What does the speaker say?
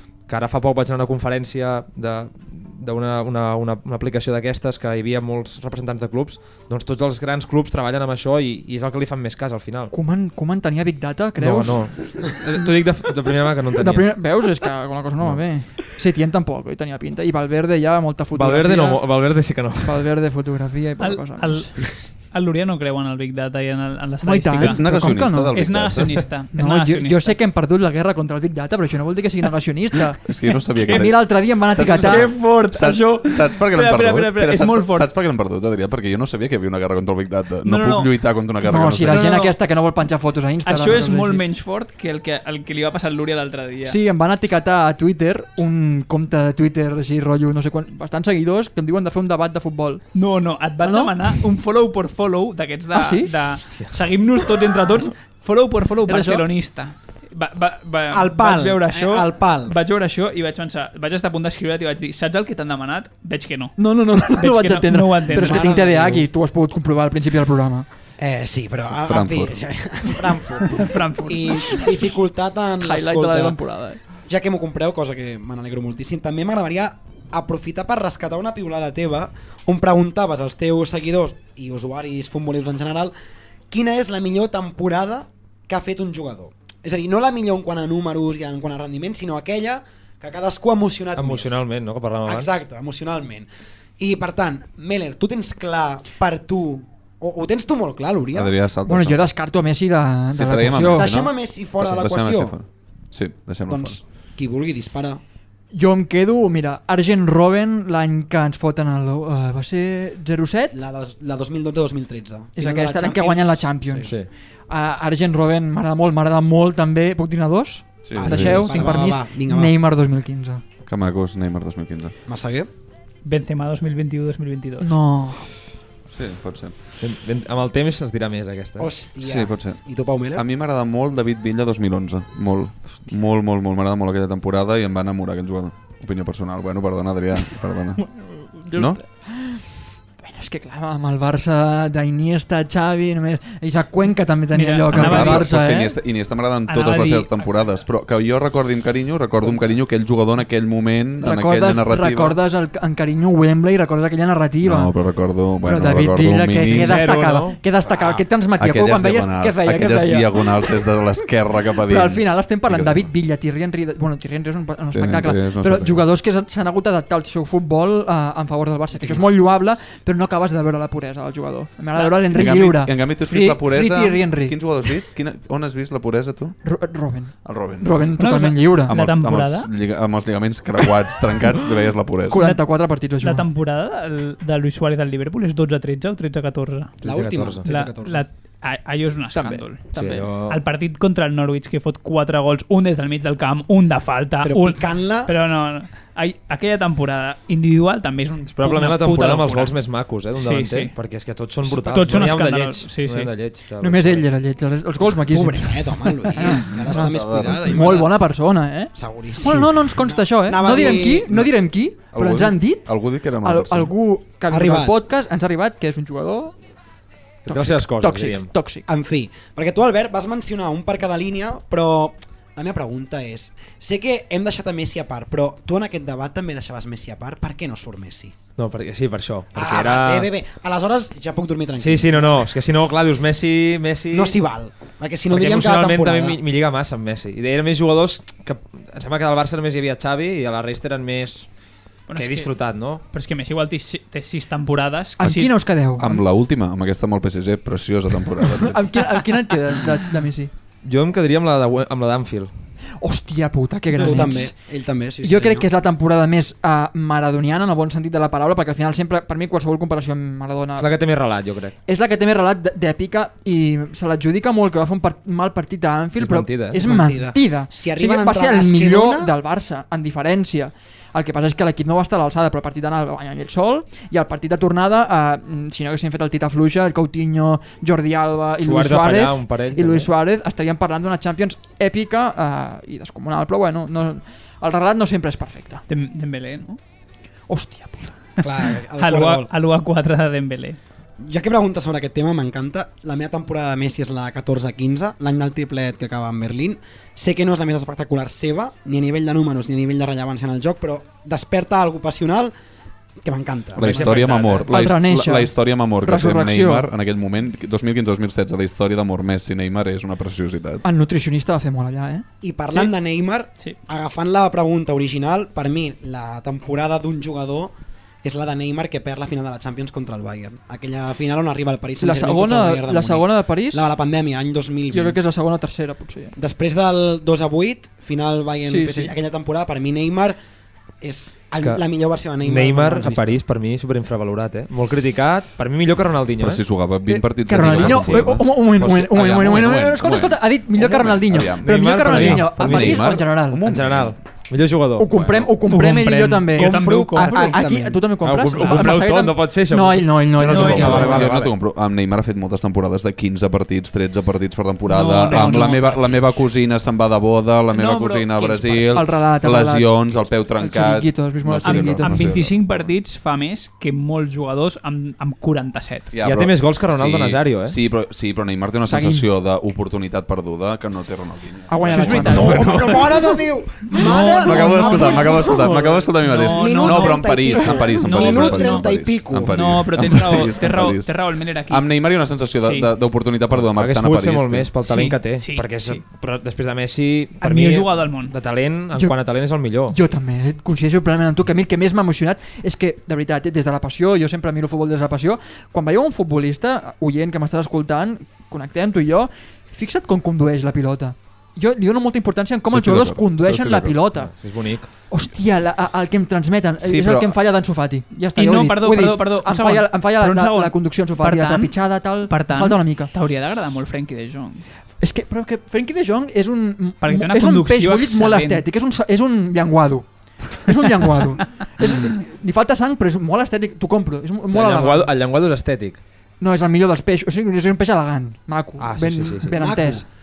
que ara fa poc vaig anar a una conferència de- d'una una, una, una aplicació d'aquestes que hi havia molts representants de clubs, doncs tots els grans clubs treballen amb això i, i és el que li fan més cas al final. Koeman, Koeman tenia Big Data, creus? No, no. Eh, T'ho dic de, de primera mà que no en De tenia. primer, veus? És que alguna cosa no va bé. Setien tampoc, oi? Tenia pinta. I Valverde ja, molta fotografia. Valverde, no, Valverde sí que no. Valverde, fotografia i poca El, cosa el, més. el Lurià no creu en el Big Data i en, el, en Home, i tant. l'estadística. Ets Però com que negacionista no? del És Big Data? negacionista. És No, jo, negacionista. jo sé que hem perdut la guerra contra el Big Data, però això no vol dir que sigui negacionista. És que jo no sabia a que... mi Eh, l'altre dia em van Saps- etiquetar... saps- fort, Saps, saps per què l'han Espera, perdut? espera, espera, és saps, molt fort. Saps per què l'han perdut, Adrià? Perquè jo no sabia que hi havia una guerra contra el Big Data. No, No, no, puc no. lluitar contra una guerra No, que no si la sé. gent no. aquesta que no vol penjar fotos a Instagram... Això és no molt sé. menys fort que el que, el que li va passar al Lurià l'altre dia. Sí, em van etiquetar a Twitter un compte de Twitter així, rotllo, no sé quan, bastants seguidors, que em diuen de fer un debat de futbol. No, no, et van No? no? demanar un follow por follow d'aquests de... Ah, sí? de Seguim-nos tots entre tots, follow por follow Era això? barcelonista. Va, va, va, Al pal, vaig veure això, eh, al pal. Vaig veure això i vaig pensar, vaig estar a punt d'escriure i vaig dir, saps el que t'han demanat? Veig que no. No, no, no, no, no Veig ho vaig que no- entendre. no ho entenc. Però és que Mare tinc de TDAH Déu. i tu ho has pogut comprovar al principi del programa. Eh, sí, però... a- Frankfurt. En fi, Frankfurt. Frankfurt. I dificultat en Highlight de la l'escolta. temporada. Eh? ja que m'ho compreu, cosa que me n'alegro moltíssim, també m'agradaria aprofitar per rescatar una piulada teva on preguntaves als teus seguidors i usuaris futbolers en general quina és la millor temporada que ha fet un jugador. És a dir, no la millor en quant a números i en quant a rendiment, sinó aquella que cadascú ha emocionat més. Emocionalment, no?, que parlàvem abans. Exacte, emocionalment. I per tant, Meller, tu tens clar per tu, o ho tens tu molt clar, l'Oriol? Adrià, salta. Bueno, jo descarto a Messi de, de Sí, traiem a l'equació. Messi, Deixem no? a Messi fora de Deixem- deixem l'equació. Messi fora. Sí, deixem-lo Doncs fora. qui vulgui dispara. Jo em quedo, mira, Argent Robben, l'any que ens foten el... Uh, va ser 07? La, dos, la 2012-2013. És aquesta l'any que guanyen la Champions. Sí. Uh, Argent Robben m'agrada molt, m'agrada molt també. Puc dir-ne dos? Sí, Ah, sí, Deixeu, va, sí. tinc va, permís. va, vinga, va. Neymar 2015. Que macos, Neymar 2015. Massaguer? Benzema 2021-2022. No. Sí, pot ser. Ben, ben, amb el temps es dirà més, aquesta. Hòstia. Sí, pot ser. I tu, Pau Miller? A mi m'agrada molt David Villa 2011. Molt, molt, molt, molt. M'agrada molt aquella temporada i em va enamorar aquest jugador. Opinió personal. Bueno, perdona, Adrià. Perdona. No? Bueno, és que clar, amb el Barça d'Iniesta, Xavi, només... Isaac Cuenca també tenia Mira, Mira, lloc anava al a dir- Barça, Però és que eh? Iniesta, Iniesta m'agrada en Anava totes a les dir- seves temporades, però que jo recordi amb carinyo, recordo amb carinyo aquell jugador en aquell moment, en aquella Recordes, narrativa. recordes el, en carinyo Wembley, recordes aquella narrativa. No, però recordo... Bueno, Però David recordo Villa, un que, mínim. que destacava, Zero, no? que destacava, que transmetia, que aquelles quan veies diagonals, què feia, què aquelles feia. diagonals des de l'esquerra cap a dins. Però al final estem parlant de Digues-me. David Villa, Thierry Henry... de- Bueno, Thierry Henry és un, un Thierry espectacle, Henry és un però espectacle. jugadors que s'han s'han hagut d'adaptar al seu futbol eh, en favor del Barça, que això és molt lloable, però no acabes de veure la puresa del jugador. M'agrada veure l'Enric canvi- Lliure. En canvi, tu has Free- vist la puresa... Free Thierry Henry. Quins jugadors has vist? Quina, on has vist la puresa, tu? Ro- Robin. El Robin. Robin Una totalment cosa- lliure. Amb La temporada? Amb els, lliga, amb els lligaments creuats, trencats, veies la puresa. 44 partits a La jugar. temporada del- de Luis Suárez al Liverpool és 12-13 o 13-14? La última, 13-14. 13-14. La, la, a- allò és un escàndol. També. Sí, allò- El partit contra el Norwich que fot 4 gols, un des del mig del camp, un de falta... Però un... picant-la... Però no, no. Ai, aquella temporada individual també és un... Probablement la una temporada puta amb els locura. gols més macos, eh, d'un Sí, sí, davanter, sí. sí. perquè és que tots són Sí, brutals. tots són no hi ha un de escàndols, lleig, sí, no hi ha sí. un de lleig, de- Només ell era lleig. Els, els gols maquíssims. Ah. Pobret, home, el eh, Luis, que ara està més cuidada. i Molt m'agrada. bona persona, eh? Seguríssim. Bueno, no, no ens consta això, eh? Anava No a direm dir- qui, no direm qui, però Algú ens han dit, Algú dit que era mal al, algú que ha vingut Arribat. al podcast, ens ha arribat que és un jugador Que té les seves coses, tòxic, diríem. tòxic. En fi, perquè tu, Albert, vas mencionar un per cada línia, però la meva pregunta és, sé que hem deixat a Messi a part, però tu en aquest debat també deixaves Messi a part, per què no surt Messi? No, perquè, sí, per això. Perquè ah, era... Bé, bé, bé, aleshores ja puc dormir tranquil. Sí, sí, no, no, és que si no, clar, dius Messi, Messi... No s'hi val, perquè si no perquè diríem que la emocionalment temporada... també m'hi- m'hi lliga massa amb Messi. I era més jugadors que... Em sembla que del Barça només hi havia Xavi i a la resta eren més... Bueno, que és he que- disfrutat, no? Però és que Messi igual té, si- té sis temporades... que Ah, Amb si- quina us quedeu? Amb la última, amb aquesta amb el PSG, preciosa temporada. Amb, qui, amb quina et quedes de, de Messi? Jo em quedaria amb la de- amb la d'Anfield. Hòstia puta, que gran Tu ets. també, ell també, sí, Jo sí, crec no? que és la temporada més uh, maradoniana en el bon sentit de la paraula, perquè al final sempre, per mi qualsevol comparació amb Maradona És la que té més relat, jo crec. és la que té més relat d- d'èpica i se l'adjudica molt que va fer un part mal partit a Anfield, És però mentida, eh? és És mentida. mentida. Si arriben a va ser entrar el Esquerona- millor del Barça, en diferència. El que passa és que l'equip no va estar a l'alçada, però el partit d'anar el guanyar ell sol i el partit de tornada, eh, mm, si no haguessin fet el tita fluixa, el Coutinho, Jordi Alba i Suárez Luis va Suárez, fallar un parell, i Luis també. Suárez estaríem parlant d'una Champions èpica eh, i descomunal, però bueno, no, el relat no sempre és perfecte. Dem- Dembélé, no? Hòstia puta. Clar, el A quart gol. l'1-4 de Dembélé. Ja que preguntes sobre aquest tema, m'encanta. La meva temporada de Messi és la 14-15, l'any del triplet que acaba en Berlín. Sé que no és la més espectacular seva, ni a nivell de números ni a nivell de rellevància en el joc, però desperta algo passional que m'encanta. La història amb amor. La, El his- Renéixer. la, la història amb amor que té amb Resurrecció. Neymar en aquell moment, 2015-2016, la història d'amor Messi-Neymar és una preciositat. El nutricionista va fer molt allà, eh? I parlant sí. de Neymar, Sí. sí. agafant la pregunta original, per mi la temporada d'un jugador és la de Neymar que perd la final de la Champions contra el Bayern. Aquella final on arriba el Paris La Saint-Germain contra el segona, Bayern tota de la Múnich. segona de París, La de la pandèmia, any 2020. jo crec que és la segona o tercera, potser. Ja. Després del 2 a 8, final Bayern Sí, sí, PSG, sí. sí. aquella temporada, per mi Neymar és el, que la millor versió de Neymar. Neymar que a hem vist. París, per mi, superinfravalorat, eh? Molt criticat, per mi millor que Ronaldinho, Però si eh? jugava 20 partits... que Ronaldinho... de eh, Lliga, oh, Un moment, un moment, un moment, un moment, un moment, un moment. Escolta, Aviam, eh? un moment. escolta, ha dit millor que Ronaldinho. Aviam. Però millor que Neymar, Ronaldinho, Neymar, a París o Neymar. en general? Un moment. En general, millor jugador. Ho comprem, ho comprem ell i jo comprem. també. Jo també ho A- a- compro. Aquí, tu també Ah, ho compres? comp- ho compreu tot, no pot ser això. No, ell no, ell no. ell Jo no t'ho ell compro. vale, vale, vale, jo no vale. t'ho compro. Amb Neymar ha fet moltes temporades de 15 partits, 13 partits per temporada. No, no, amb no. la, meva, la meva cosina se'n va de boda, la meva No, però cosina a 15 Brasil, partits. El relat, el relat. lesions, el peu trencat... xiringuito, has vist molt sé el què, xiringuito. no Amb sé què. 25 partits fa més que molts jugadors amb, amb 47. Ja té més gols que Ronaldo Nazario, eh? Sí però, sí, però Neymar té una Seguim. sensació d'oportunitat perduda que no té Ronaldinho. Ha guanyat la veritat. Champions. No, Oh, però mare de Déu! Mare de M'acabo Déu! d'escoltar, m'acabo d'escoltar, m'acabo d'escoltar a mi mateix. Minut no, però en 30 i París, pico. en París, en No, París. en minut París, en 30 i París, pico. en París, No, però en tens raó, París, té en raó, París. té raó el Mener aquí. Amb Neymar hi ha una sensació de- Sí. de- d'oportunitat perduda Hagués marxant a pogut fer París. molt més pel talent Sí, que té, sí, perquè és, sí. però després de Messi, per El mi, millor jugador del món. de talent, en Jo- quant a talent és el Oh. millor. Jo també, eh, coincideixo plenament amb tu, que a mi el que més m'ha emocionat és que, de veritat, eh, des de la passió, jo sempre miro el futbol des de la passió, quan veieu un futbolista, oient que m'estàs escoltant, connectem tu i jo, fixa't com condueix la pilota. Jo li dono molta importància en com Sí, els estic jugadors d'acord. condueixen Sí, estic la d'acord. pilota. És bonic. Hòstia, la, a- el que em transmeten Ah. Sí, sí, és però- el que em falla d'en Sofati. Ja està, I ja no, ho he dit, perdó, ho he dit. perdó, perdó, un Em segon. falla, em falla Però un la, la, segon. la conducció en Per Sofati, la tant- trepitjada, tal... Per tant, falta una mica. t'hauria d'agradar molt Frenkie de Jong. És que, però que Frenkie de Jong és un, Perquè té una és un conducció peix bullit molt excel·lent. estètic, és un, és un llenguado. És un llenguado. és, li falta sang, però és molt estètic, t'ho compro. És molt O sigui, el, llenguado, elegant. el llenguado és estètic. No, és el millor dels peixos. O sigui, és un peix elegant, maco, Ah, sí, ben, sí, sí, sí. ben Maco. entès.